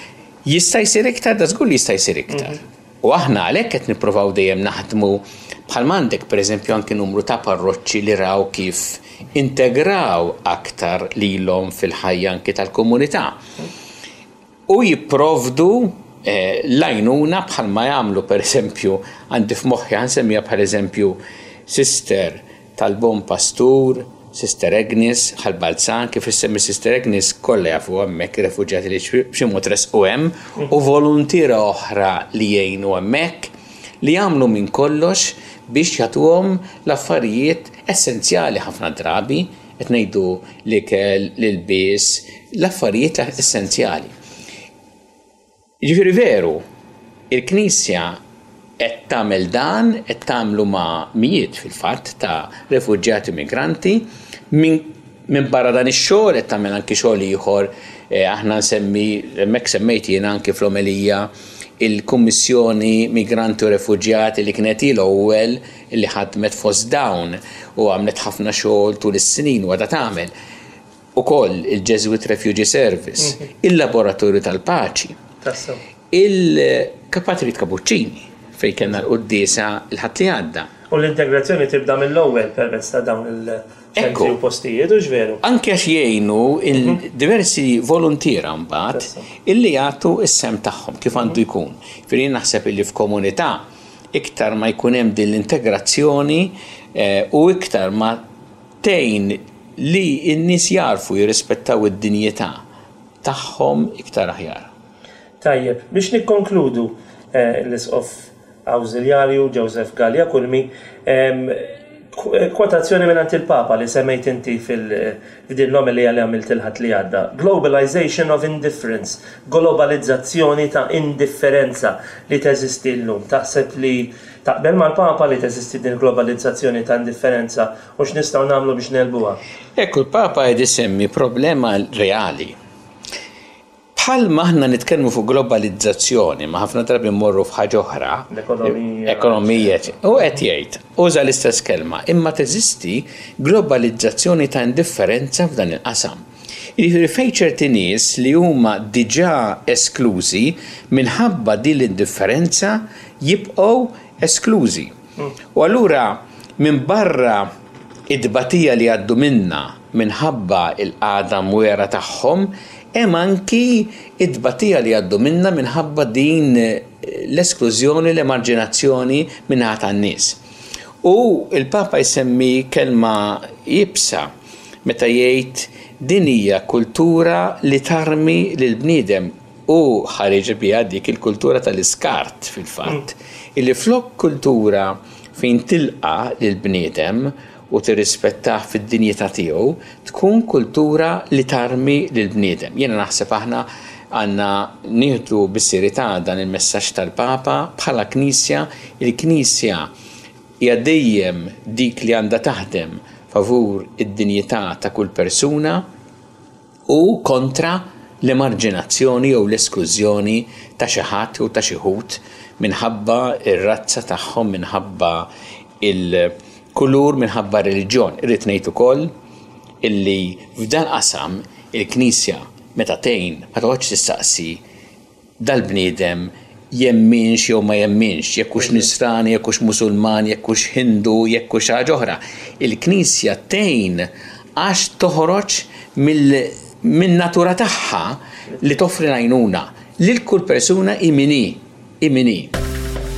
jista' jsir iktar, da żgur li jista' jsir iktar. U aħna għalhekk qed nippruvaw dejjem naħdmu bħal m'għandek pereżempju anki numru ta' parroċċi li raw kif integraw aktar lilhom fil-ħajja anki tal-komunità. u jipprovdu l-għajnuna bħalma jagħmlu pereżempju għandi f'moħħi ħa nsemmiha pereżempju Sister tal-Bon Pastur, Sister Agnes ħal Balzan, kif issemmi Sister Agnes kollha jafu hemmhekk ir-refuġjati li b'xi mod resqu hemm u voluntiera oħra li jgħinu hemmhekk li jagħmlu minn kollox biex jagħtuhom l-affarijiet essenzjali ħafna drabi, Qed ngħidu l-ikel, l-ilbies, l-affarijiet essenzjali. Jiġifieri veru, il-Knisja qed tagħmel dan, qed tagħmlu ma' mijiet fil-fatt ta' refuġjati migranti, minn barra dan ix-xogħol qed tagħmel anki xogħol ieħor, eh, aħna nsemmi, hemmhekk semmejt jien anki fl-omelija, il-Kummissjoni Migranti u Refuġjati li kienet hi l-ewwel li ħadmet fost dawn u għamlet ħafna xogħol tul is-snin u għadha tagħmel, ukoll il-Jesuit Refugee Service, il-Laboratorju tal-Paċi, il-Patri Kapuċċini fejn kellna l-quddiesa l-Ħadd li għadda. U l-integrazzjoni tibda mill-ewwel permezz ta' dawn il-ċentri u postijiet, hux veru? Anke għax jgħinu diversi voluntiera mbagħad illi jagħtu s-sehem tagħhom kif għandu jkun. Jiġifieri jien naħseb illi f'komunità, Iktar ma jkun hemm din l-integrazzjoni u iktar ma tgħin li n-nies jagħrfu jirrispettaw id-dinjità tagħhom iktar aħjar. Tajjeb, biex nikkonkludu, l-Isqof Awżiljarju Joseph Galea Curmi, kwotazzjoni mingħand il-Papa li semmejt inti fil- F'din l-omelija li għamilt il-Ħadd li għadda, Globalization of Indifference, Golobalizzazzjoni ta' Indifferenza li teżisti llum, taħseb li taqbel mal-Papa li teżisti din il-globalizzazzjoni ta' indifferenza u x'nistgħu nagħmlu biex negħlbuha? Hekk, il-Papa qed isemmi problema reali. Bħal ma aħna nitkellmu fuq globalizzazzjoni, ma ħafna drabi mmorru f'ħaġa oħra, ekonomija, u qed jgħid, uża l-istess kelma, imma teżisti globalizzazzjoni ta' indifferenza f'dan il-qasam. Jiġifieri fejn ċerti nies li huma diġà esklużi minħabba din l-indifferenza jibqgħu esklużi. U allura minbarra it-tbatija li jgħaddu minnha minħabba l-qagħda mwiegħra tagħhom, hemm anki t-tbatija li jgħaddu minnha minħabba din l-esklużjoni, l-emarġinazzjoni min-naħa tan-nies. U l-Papa jsemmi kelma iebsa meta jgħid, din hija kultura li tarmi lill-bniedem. Hu ħareġ biha dik il-kultura tal-iskart, fil-fatt, illi flok kultura fejn tilqa' lill-bniedem u tirrispettah fid-dinjità tiegħu, tkun kultura li tarmi lill-bniedem. Jiena naħseb aħna għandna nieħdu bis-serjetà dan il-messaġġ tal-Papa bħala Knisja. Il-Knisja hija dejjem dik li għandha taħdem favur id-dinjità ta' kull persuna. u kontra l-emarġinazzjoni jew l-esklużjoni ta' xi ħadd jew ta' xi ħut minħabba r-razza tagħhom, minħabba l-kulur, minħabba r-reliġjon. Irrid ngħid ukoll illi f'dan qasam il-Knisja meta tgħin ma toqgħodx tistaqsi dal-bniedem jemminx jew ma jemminx, jekk hux Nisrani, jekk hux Musulman, jekk hux Hindu, jekk hux xi ħaġa oħra. Il-Knisja tgħin għax toħroġ min-natura tagħha li toffri l-għajnuna lil kull persuna hi min hi, hi min hi.